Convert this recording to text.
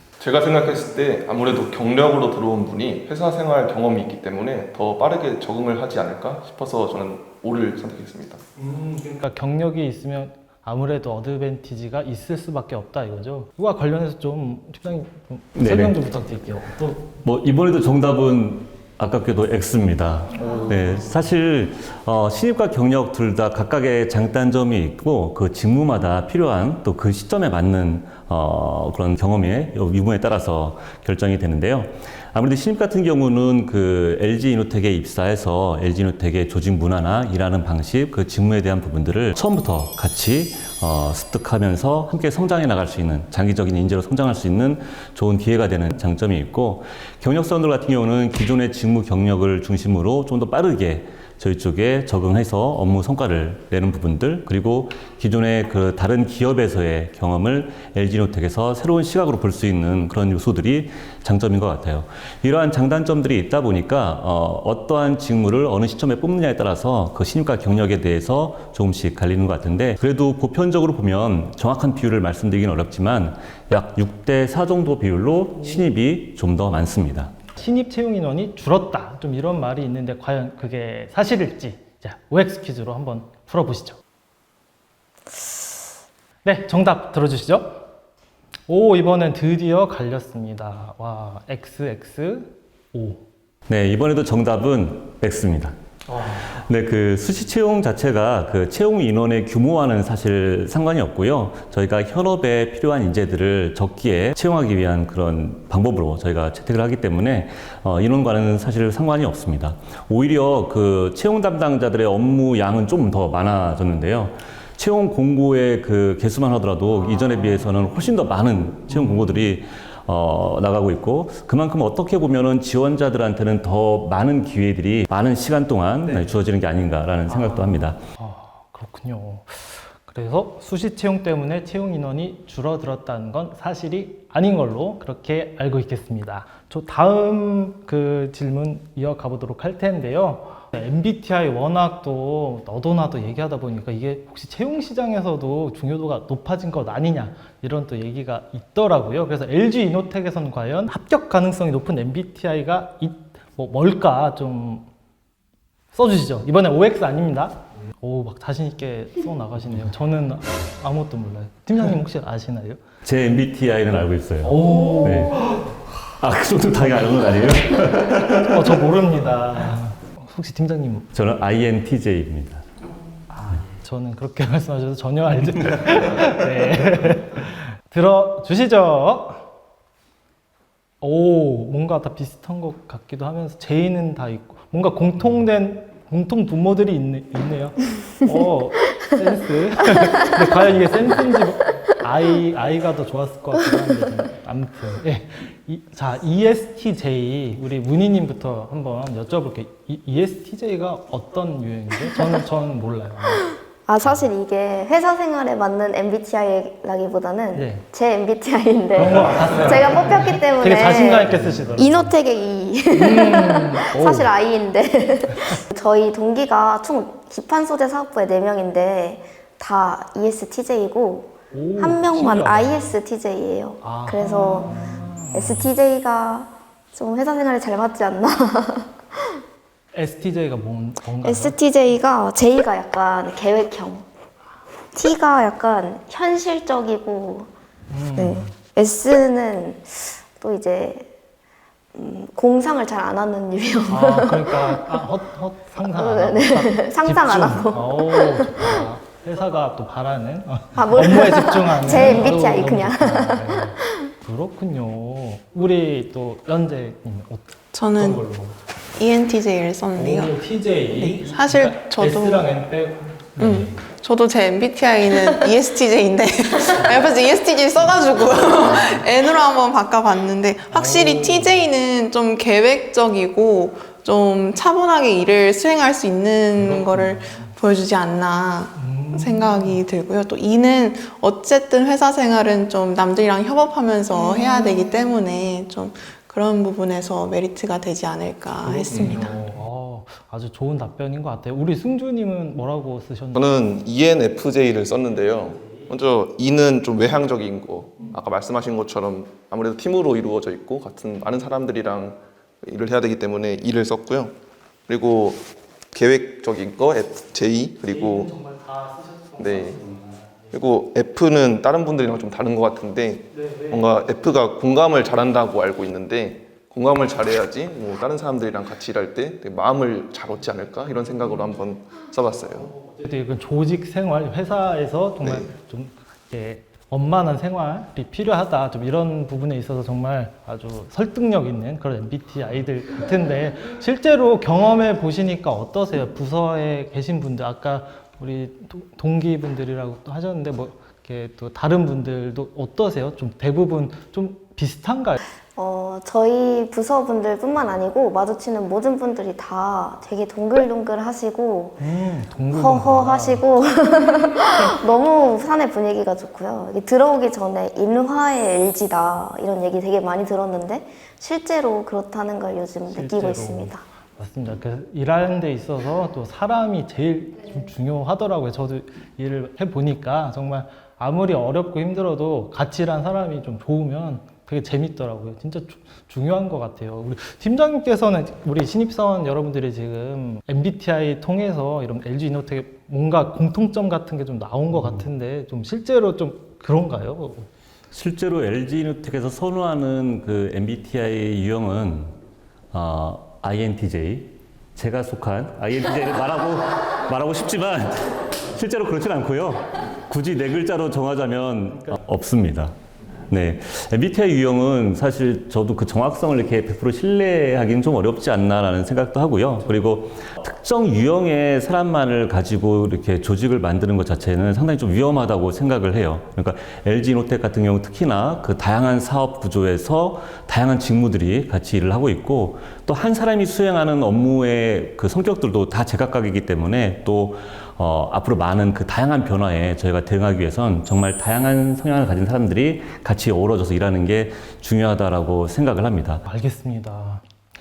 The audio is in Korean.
제가 생각했을 때 아무래도 경력으로 들어온 분이 회사 생활 경험이 있기 때문에 더 빠르게 적응을 하지 않을까 싶어서 저는 O를 선택했습니다. 그러니까 경력이 있으면 아무래도 어드밴티지가 있을 수밖에 없다 이거죠. 이와 관련해서 좀 팀장님 좀. 설명 좀 부탁드릴게요. 또 뭐 이번에도 정답은 아깝게도 X입니다. 네, 사실 어, 신입과 경력 둘 다 각각의 장단점이 있고 그 직무마다 필요한 또 그 시점에 맞는 어, 그런 경험의 유무에 따라서 결정이 되는데요. 아무래도 신입 같은 경우는 그 LG 이노텍에 입사해서 LG 이노텍의 조직 문화나 일하는 방식, 그 직무에 대한 부분들을 처음부터 같이 어, 습득하면서 함께 성장해 나갈 수 있는 장기적인 인재로 성장할 수 있는 좋은 기회가 되는 장점이 있고 경력 사원들 같은 경우는 기존의 직무 경력을 중심으로 좀 더 빠르게 저희 쪽에 적응해서 업무 성과를 내는 부분들 그리고 기존의 그 다른 기업에서의 경험을 LG노텍에서 새로운 시각으로 볼 수 있는 그런 요소들이 장점인 것 같아요. 이러한 장단점들이 있다 보니까 어, 어떠한 직무를 어느 시점에 뽑느냐에 따라서 그 신입과 경력에 대해서 조금씩 갈리는 것 같은데 그래도 보편적으로 보면 정확한 비율을 말씀드리긴 어렵지만 약 6대 4 정도 비율로 신입이 좀 더 많습니다. 신입 채용 인원이 줄었다. 좀 이런 말이 있는데 과연 그게 사실일지 자 OX 퀴즈로 한번 풀어보시죠. 네, 정답 들어주시죠. 오 이번엔 드디어 갈렸습니다. 와 XX O. 네, 이번에도 정답은 X입니다. 네, 그 수시 채용 자체가 그 채용 인원의 규모와는 사실 상관이 없고요. 저희가 현업에 필요한 인재들을 적기에 채용하기 위한 그런 방법으로 저희가 채택을 하기 때문에 어, 인원과는 사실 상관이 없습니다. 오히려 그 채용 담당자들의 업무 양은 좀 더 많아졌는데요. 채용 공고의 그 개수만 하더라도 이전에 비해서는 훨씬 더 많은 채용 공고들이 어, 나가고 있고 그만큼 어떻게 보면은 지원자들한테는 더 많은 기회들이 많은 시간 동안 네, 주어지는 게 아닌가라는 생각도 합니다. 아, 그렇군요. 그래서 수시 채용 때문에 채용 인원이 줄어들었다는 건 사실이 아닌 걸로 그렇게 알고 있겠습니다. 저 다음 그 질문 이어가 보도록 할 텐데요. MBTI 워낙 또 너도 나도 얘기하다 보니까 이게 혹시 채용 시장에서도 중요도가 높아진 것 아니냐 이런 또 얘기가 있더라고요. 그래서 LG 이노텍에서는 과연 합격 가능성이 높은 MBTI가 뭐 뭘까 좀 써주시죠. 이번에 OX 아닙니다. 오, 막 자신 있게 써 나가시네요. 저는 아무것도 몰라요. 팀장님 혹시 아시나요? 제 MBTI는 알고 있어요. 오, 네. 아, 그 정도 당연히 아는 건 아니에요? 어, 저 모릅니다. 혹시 팀장님, 저는 INTJ입니다. 저는 그렇게 말씀하셔서 전혀 알지. 네. 들어 주시죠. 오, 뭔가 다 비슷한 것 같기도 하면서 J는 다 있고, 뭔가 공통된 공통 분모들이 있네, 있네요. 어, 센스. 근데 과연 이게 센스인지 뭐- 아이 아이가 더 좋았을 것 같기도 한데 좀 아무튼 예. 이, 자 ESTJ 우리 문희님부터 한번 여쭤볼게요. 이, ESTJ가 어떤 유형이죠? 저는 저는 몰라요. 아 사실 이게 회사 생활에 맞는 MBTI라기보다는 네. 제 MBTI인데. 제가 뽑혔기 때문에 되게 자신감 있게 쓰시더라고요. 이노텍의 E 음, 오. 사실 I인데 저희 동기가 총 기판 소재 사업부에 4명인데 다 ESTJ고 오, 한 명만 신기하다. ISTJ예요. 아. 그래서 STJ가 좀 회사 생활에 잘 맞지 않나. STJ가 뭔, 뭔가요? STJ가 J가 약간 계획형, T가 약간 현실적이고, 음. 네. S는 또 이제 음, 공상을 잘 안 하는 유형. 아 그러니까 아, 헛, 헛 상상 안 하고 네, 딱 상상 안. 하고. 오, 좋다. 회사가 또 바라는 어, 아, 뭘- 업무에 집중하는 제 MBTI 그냥. 네. 그렇군요. 우리 또 연재님 어떤 저는 걸로? ENTJ를 썼는데요. 오, TJ. 네, 사실 저도- S랑 N 빼고. 음, 저도 제 MBTI는 ESTJ인데 옆에서 ESTJ 써가지고 N으로 한번 바꿔봤는데 확실히 TJ는 좀 계획적이고 좀 차분하게 일을 수행할 수 있는 거를 보여주지 않나 생각이 들고요. 또 E는 어쨌든 회사 생활은 좀 남들이랑 협업하면서 해야 되기 때문에 좀 그런 부분에서 메리트가 되지 않을까 했습니다. 어, 아주 좋은 답변인 것 같아요. 우리 승주님은 뭐라고 쓰셨나요? 저는 ENFJ를 썼는데요. 먼저 E는 좀 외향적인 거. 아까 말씀하신 것처럼 아무래도 팀으로 이루어져 있고 같은 많은 사람들이랑 일을 해야 되기 때문에 E를 썼고요. 그리고 계획적인 거 F, J 그리고 네. 그리고 F는 다른 분들이랑 좀 다른 것 같은데 뭔가 F가 공감을 잘한다고 알고 있는데 공감을 잘해야지 뭐 다른 사람들이랑 같이 일할 때 되게 마음을 잘 얻지 않을까 이런 생각으로 한번 써봤어요. 어쨌든 이건 조직 생활, 회사에서 정말 네. 좀 이렇게 원만한 생활이 필요하다. 좀 이런 부분에 있어서 정말 아주 설득력 있는 그런 MBTI들 같은데 실제로 경험해 보시니까 어떠세요? 부서에 계신 분들 아까 우리 도- 동기분들이라고 또 하셨는데 뭐 이렇게 또 다른 분들도 어떠세요? 좀 대부분 좀 비슷한가요? 어, 저희 부서분들뿐만 아니고 마주치는 모든 분들이 다 되게 동글동글 하시고 음, 동물 허허 하시고 너무 사내 분위기가 좋고요. 이게 들어오기 전에 인화의 LG다 이런 얘기 되게 많이 들었는데 실제로 그렇다는 걸 요즘 느끼고 실제로. 있습니다. 맞습니다. 그 일하는 데 있어서 또 사람이 제일 좀 중요하더라고요. 저도 일을 해 보니까 정말 아무리 어렵고 힘들어도 같이 일한 사람이 좀 좋으면 되게 재밌더라고요. 진짜 주- 중요한 것 같아요. 우리 팀장님께서는 우리 신입사원 여러분들이 지금 MBTI 통해서 이런 LG 이노텍에 뭔가 공통점 같은 게 좀 나온 것 같은데 좀 실제로 좀 그런가요? 실제로 LG누텍에서 선호하는 그 MBTI 유형은 어, INTJ. 제가 속한 INTJ를 말하고 말하고 싶지만 실제로 그렇진 않고요. 굳이 네 글자로 정하자면 어, 없습니다. 네, MBTI 유형은 사실 저도 그 정확성을 이렇게 100% 신뢰하기는 좀 어렵지 않나라는 생각도 하고요. 그리고 특정 유형의 사람만을 가지고 이렇게 조직을 만드는 것 자체는 상당히 좀 위험하다고 생각을 해요. 그러니까 LG 노텍 같은 경우 특히나 그 다양한 사업 구조에서 다양한 직무들이 같이 일을 하고 있고 또 한 사람이 수행하는 업무의 그 성격들도 다 제각각이기 때문에 또 어, 앞으로 많은 그 다양한 변화에 저희가 대응하기 위해선 정말 다양한 성향을 가진 사람들이 같이 어우러져서 일하는 게 중요하다라고 생각을 합니다. 알겠습니다.